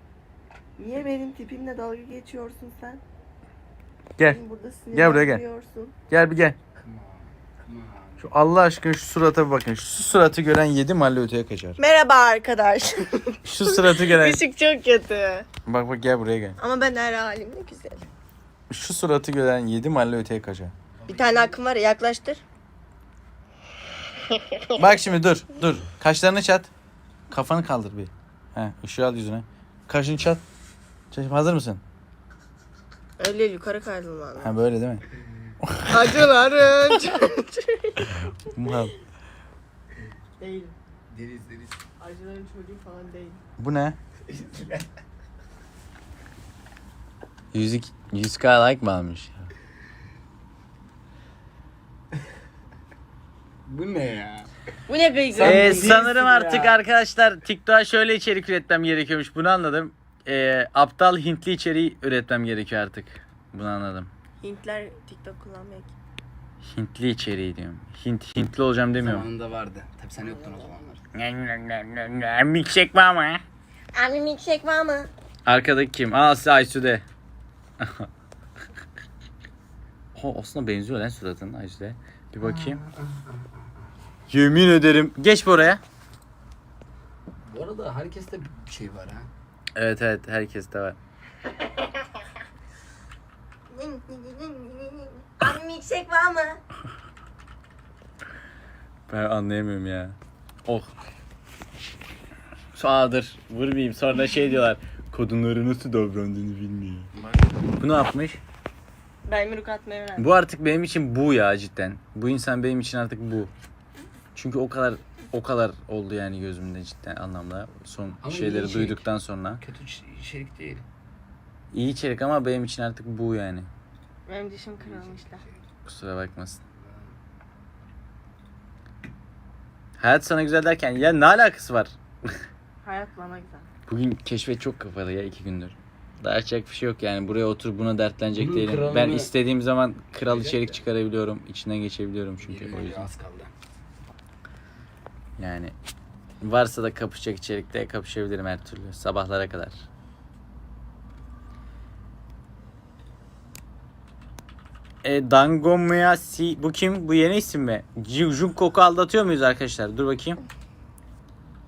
Niye benim tipimle dalga geçiyorsun sen? Gel. Burada Gel buraya gel. Gel bir gel. Şu Allah aşkına şu surata bir bakın. Şu suratı gören yedi mahalle öteye kaçar. Merhaba arkadaş. Şu suratı gören... Işık çok kötü. bak bak gel buraya gel. Ama ben her halimle güzel. Şu suratı gören yedi mahalle öteye kaçar. Bir tane hakkım var ya yaklaştır. Bak şimdi dur dur. Kaşlarını çat. Kafanı kaldır bir. He ışığı al yüzüne. Kaşını çat. Çat, Hazır mısın? Öyle yukarı kaydım valla. Ha böyle değil mi? Acıların Mal. Değil. Deriz deriz. Acıların çocuğu falan değil. Bu ne? Yüzük, yüzük like mi almış? Bu ne ya? Bu ne gıygı? Sen Ee, değilsin sanırım ya. artık arkadaşlar TikTok'a şöyle içerik üretmem gerekiyormuş. Bunu anladım. Ee, aptal Hintli içeriği üretmem gerekiyor artık. Bunu anladım. Hintler TikTok kullanmıyor ki. Hintli içeriği diyorum. Hint Hintli olacağım demiyorum. Zamanında vardı. Tabii sen yoktun o zamanlar. Milkshake var mı? Abi milkshake var mı? Arkadaki kim? Aa size Aysu'de. o aslında benziyor lan suratın Aysu'de. Bir bakayım. Yemin ederim. Geç buraya. Bu arada herkeste bir şey var ha. Evet evet herkes de var. Abi milkshake var mı? Ben anlayamıyorum ya. Oh. Sağdır. Vurmayayım. Sonra şey diyorlar. Kadınlara nasıl davrandığını bilmiyor. Bu ne yapmış? Ben yumruk atmayı öğrendim. Bu artık benim için bu ya cidden. Bu insan benim için artık bu. Çünkü o kadar o kadar oldu yani gözümde cidden anlamda. Son Ama iyi şeyleri içerik. duyduktan sonra. Kötü iç- içerik değil. İyi içerik ama benim için artık bu yani. Benim dişim kırılmışlar. Kusura bakmasın. Hayat sana güzel derken ya ne alakası var? Hayat bana güzel. Bugün keşfet çok kapalı ya iki gündür. Daha yapacak bir şey yok yani. Buraya otur buna dertlenecek Bunun değilim. kralını- Ben istediğim zaman kral içerik da. çıkarabiliyorum. içinden geçebiliyorum çünkü Çünkü o yüzden. az kaldı. Yani varsa da kapışacak içerikte kapışabilirim her türlü. Sabahlara kadar. E, Dangomuya Si... Bu kim? Bu yeni isim mi? Jungkook'u aldatıyor muyuz arkadaşlar? Dur bakayım.